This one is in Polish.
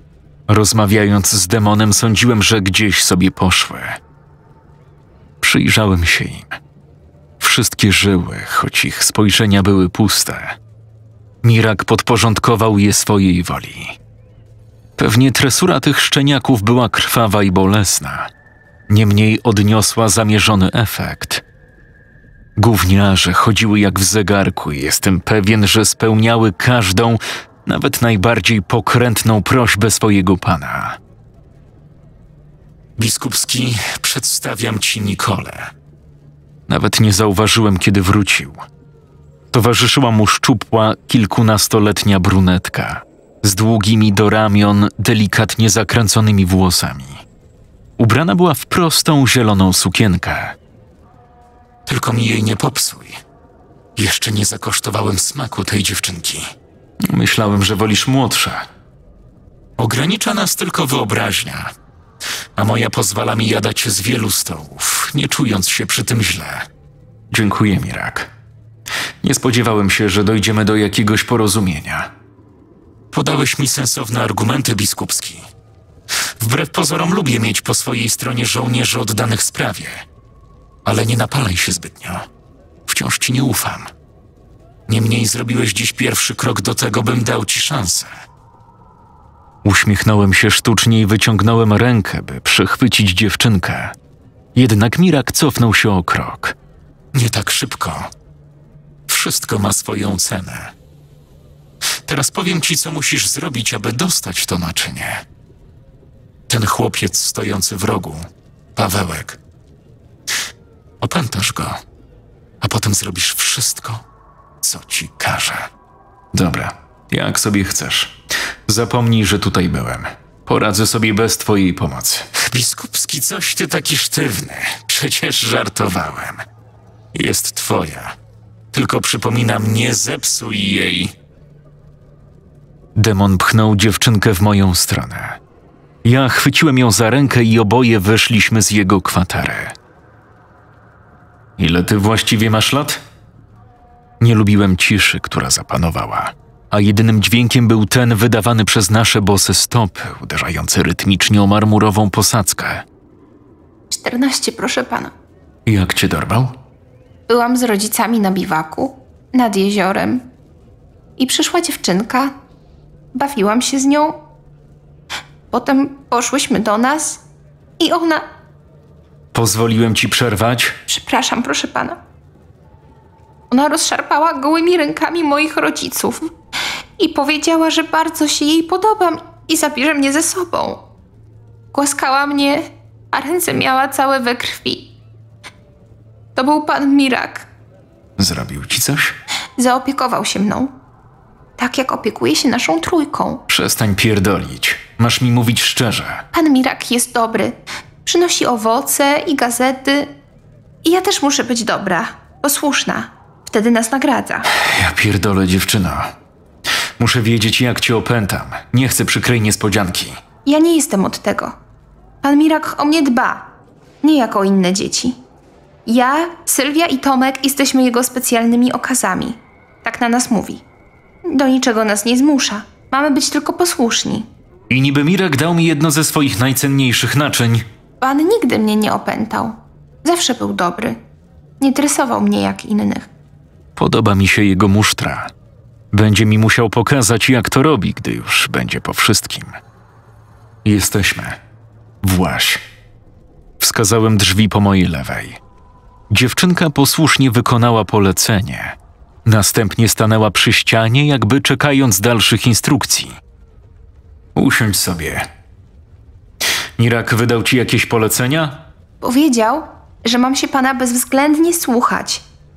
Rozmawiając z demonem, sądziłem, że gdzieś sobie poszły. Przyjrzałem się im. Wszystkie żyły, choć ich spojrzenia były puste. Mirak podporządkował je swojej woli. Pewnie tresura tych szczeniaków była krwawa i bolesna, niemniej odniosła zamierzony efekt. Gówniarze chodziły jak w zegarku i jestem pewien, że spełniały każdą, nawet najbardziej pokrętną prośbę swojego pana. Biskupski, przedstawiam ci Nikolę. Nawet nie zauważyłem, kiedy wrócił. Towarzyszyła mu szczupła, kilkunastoletnia brunetka z długimi do ramion, delikatnie zakręconymi włosami. Ubrana była w prostą, zieloną sukienkę. Tylko mi jej nie popsuj. Jeszcze nie zakosztowałem smaku tej dziewczynki. Myślałem, że wolisz młodsze. Ogranicza nas tylko wyobraźnia, a moja pozwala mi jadać z wielu stołów, nie czując się przy tym źle. Dziękuję, Mirak. Nie spodziewałem się, że dojdziemy do jakiegoś porozumienia. Podałeś mi sensowne argumenty, biskupski. Wbrew pozorom lubię mieć po swojej stronie żołnierzy oddanych sprawie. Ale nie napalaj się zbytnio. Wciąż ci nie ufam. Niemniej zrobiłeś dziś pierwszy krok do tego, bym dał ci szansę. Uśmiechnąłem się sztucznie i wyciągnąłem rękę, by przychwycić dziewczynkę. Jednak Mirak cofnął się o krok. Nie tak szybko. Wszystko ma swoją cenę. Teraz powiem ci, co musisz zrobić, aby dostać to naczynie. Ten chłopiec stojący w rogu, Pawełek. Opętasz go, a potem zrobisz wszystko, co ci każe. Dobra, jak sobie chcesz. Zapomnij, że tutaj byłem. Poradzę sobie bez twojej pomocy. Biskupski, coś ty taki sztywny. Przecież żartowałem. Jest twoja. Tylko przypominam, nie zepsuj jej. Demon pchnął dziewczynkę w moją stronę. Ja chwyciłem ją za rękę i oboje wyszliśmy z jego kwatery. Ile ty właściwie masz lat? Nie lubiłem ciszy, która zapanowała, a jedynym dźwiękiem był ten wydawany przez nasze bose stopy, uderzający rytmicznie o marmurową posadzkę. 14, proszę pana. Jak cię dorwał? Byłam z rodzicami na biwaku, nad jeziorem. I przyszła dziewczynka. Bawiłam się z nią. Potem poszłyśmy do nas i ona. Pozwoliłem ci przerwać? Przepraszam, proszę pana. Ona rozszarpała gołymi rękami moich rodziców i powiedziała, że bardzo się jej podobam i zabierze mnie ze sobą. Głaskała mnie, a ręce miała całe we krwi. To był pan Mirak. Zrobił ci coś? Zaopiekował się mną. Tak jak opiekuje się naszą trójką. Przestań pierdolić. Masz mi mówić szczerze. Pan Mirak jest dobry. Przynosi owoce i gazety. I ja też muszę być dobra, posłuszna. Wtedy nas nagradza. Ja pierdolę dziewczyna. Muszę wiedzieć, jak cię opętam. Nie chcę przykrej niespodzianki. Ja nie jestem od tego. Pan Mirak o mnie dba. Nie jak o inne dzieci. Ja, Sylwia i Tomek jesteśmy jego specjalnymi okazami. Tak na nas mówi. Do niczego nas nie zmusza. Mamy być tylko posłuszni. I niby Mirek dał mi jedno ze swoich najcenniejszych naczyń. Pan nigdy mnie nie opętał. Zawsze był dobry. Nie tresował mnie jak innych. Podoba mi się jego musztra. Będzie mi musiał pokazać, jak to robi, gdy już będzie po wszystkim. Jesteśmy. Właś. Wskazałem drzwi po mojej lewej. Dziewczynka posłusznie wykonała polecenie. Następnie stanęła przy ścianie, jakby czekając dalszych instrukcji. Usiądź sobie. Mirak wydał ci jakieś polecenia? Powiedział, że mam się pana bezwzględnie słuchać